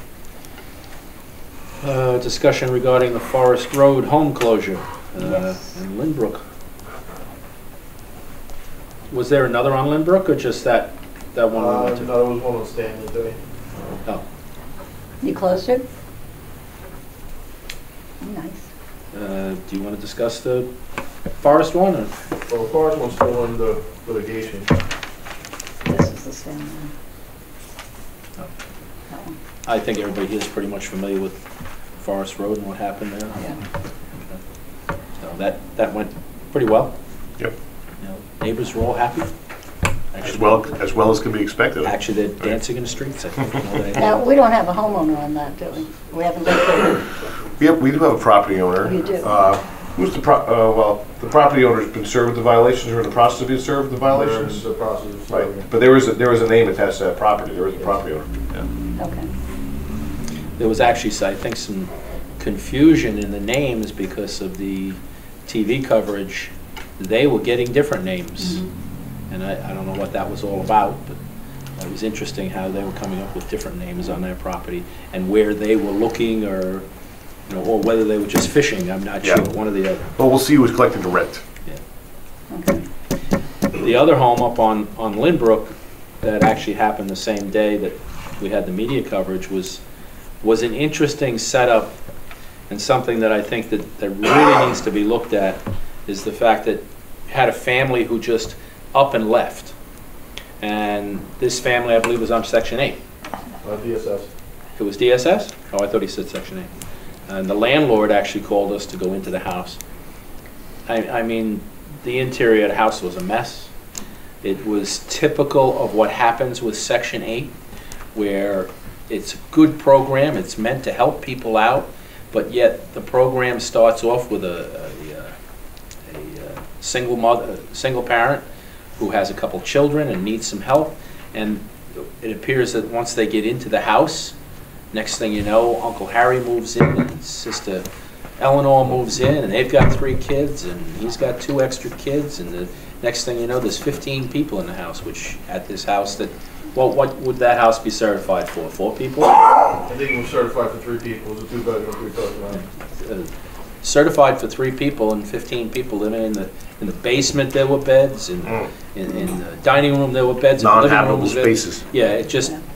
Uh, Discussion regarding the Forest Road home closure uh, Yes. in Lynbrook. Was there another on Lynbrook or just that, that one we Uh, went to? no, it was one on Stanley Day. Oh, You closed it? Nice. uh, Do you want to discuss the Forest one or? Well, the first one's still under litigation. This is the same one. Oh. That one, I think everybody here is pretty much familiar with Forest Road and what happened there. yeah. So that, that went pretty well. Yep. You know, Neighbors were all happy. As Actually, well, as well as can be expected. Actually, they're dancing in the streets, I think. you know, they- Now, we don't have a homeowner on that, do we? We haven't looked at it. Yep, we do have a property owner. You do. Uh, Who's the pro, uh, well, the property owner's been served with the violations or in the process of being served with the violations? There's a process of Right, serving. but there was, a- there was a name attached to that property, there was a property owner. Okay. There was actually, so I think, some confusion in the names because of the TV coverage. They were getting different names. And I, I don't know what that was all about, but it was interesting how they were coming up with different names on their property and where they were looking or, you know, or whether they were just fishing, I'm not Yeah. sure, one or the other. Well, we'll see who's collecting the rent. The other home up on, on Lynbrook that actually happened the same day that we had the media coverage was, was an interesting setup and something that I think that, that really needs to be looked at is the fact that had a family who just up and left. And this family, I believe, was on section eight. Uh, DSS. It was DSS? Oh, I thought he said Section 8. And the landlord actually called us to go into the house. I, I mean, the interior of the house was a mess. It was typical of what happens with Section 8, where it's a good program, it's meant to help people out, but yet the program starts off with a, a, uh, a uh, single mother, a single parent who has a couple children and needs some help. And it appears that once they get into the house, next thing you know, Uncle Harry moves in, and Sister Eleanor moves in, and they've got three kids, and he's got two extra kids, and the next thing you know, there's 15 people in the house, which, at this house, that, well, what would that house be certified for? Four people? Uh, I think it was certified for three people, it was a two-bedroom, three-bedroom. uh, certified for three people and 15 people living in the, in the basement, there were beds, in, in in the dining room, there were beds. in the living room, Non-habitable there- spaces. Yeah, it just,